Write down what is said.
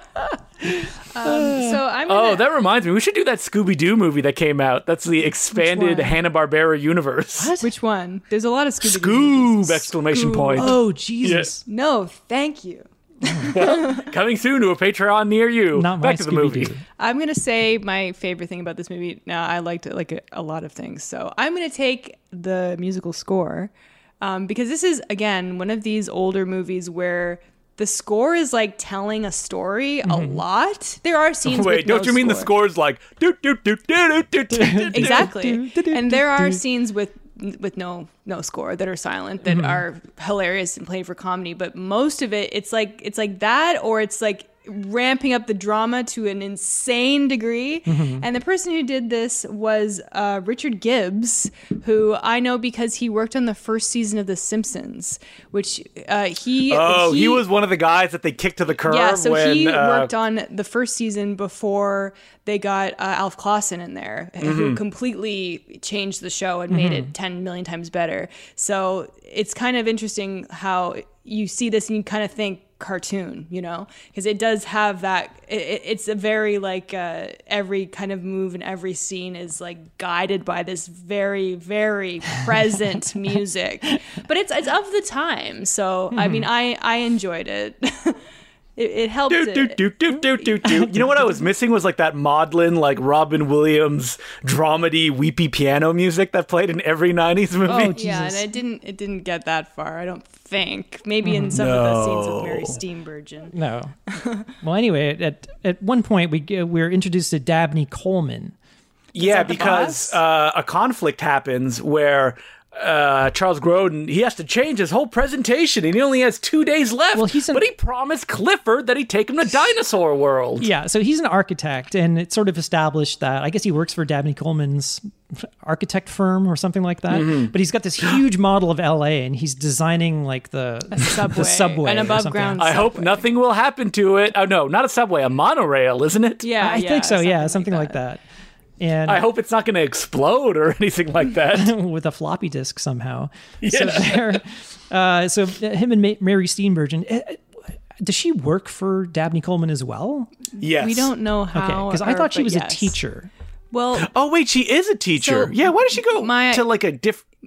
So I'm. Gonna, Oh, that reminds me, we should do that Scooby Doo movie that came out. That's the expanded one? Hanna Barbera universe. which one? There's a lot of Scooby. Scoob! Exclamation Scoob. point. Oh Jesus! No, thank you. Coming soon to a Patreon near you. Not my Oh, Back to the movie. Scooby-Doo. I'm gonna say my favorite thing about this movie. Now I liked it like a, a lot of things, so I'm gonna take the musical score um, because this is again one of these older movies where the score is like telling a story a lot. There are scenes. Mm-hmm. Wait, with don't no you mean the score's like doot doot doot doot doot doot doot? doot. Exactly, Do, do, do, and there do, are do. scenes with with no no score that are silent Mm-hmm. that are hilarious and played for comedy. But most of it, it's like it's like that, or it's like ramping up the drama to an insane degree. Mm-hmm. And the person who did this was uh, Richard Gibbs, who I know because he worked on the first season of The Simpsons, which uh, he Oh, he, was one of the guys that they kicked to the curb yeah, so when he uh, worked on the first season before they got uh, Alf Clausen in there, Mm-hmm. who completely changed the show and made it 10 million times better. So it's kind of interesting how you see this and you kind of think cartoon, you know, because it does have that. It, it- it's a very like uh, every kind of move and every scene is like guided by this very, very present music. But it's it's of the time, so Mm-hmm. I mean, I I enjoyed it. It, it helped. Doot, it. doot, doot, doot, doot, doot, doot. You know what I was missing was like that maudlin, like Robin Williams dramedy, weepy piano music that played in every '90s Oh, movie. Jesus. Yeah, and it didn't. It didn't get that far. I don't think. Maybe in some of the scenes with Mary No. Steenburgen. No. well, anyway, at at one point we get, we're introduced to Dabney Coleman. yeah, that the because boss? uh, a conflict happens where uh, Charles Grodin he has to change his whole presentation, and he only has two days left. Well, he's an- but he promised Clifford that he'd take him to Dinosaur World. Yeah, so he's an architect, and it's sort of established that I guess he works for Dabney Coleman's architect firm or something like that. Mm-hmm. But he's got this huge model of LA, and he's designing like the subway, the subway an or above something. ground I hope nothing will happen to it. Oh no, not a subway, a monorail, isn't it? Yeah, I yeah, think so. yeah, something like that. And I hope it's not going to explode or anything like that. with a floppy disk somehow. So there, uh, so him and Ma- Mary Steenburgen. eh, eh, Does she work for Dabney Coleman as well? Yes. We don't know Okay, how. because I or- thought she but was Oh, yes. a teacher. Well, Oh wait, she is a teacher. So, yeah, why does she go my- to like a diff?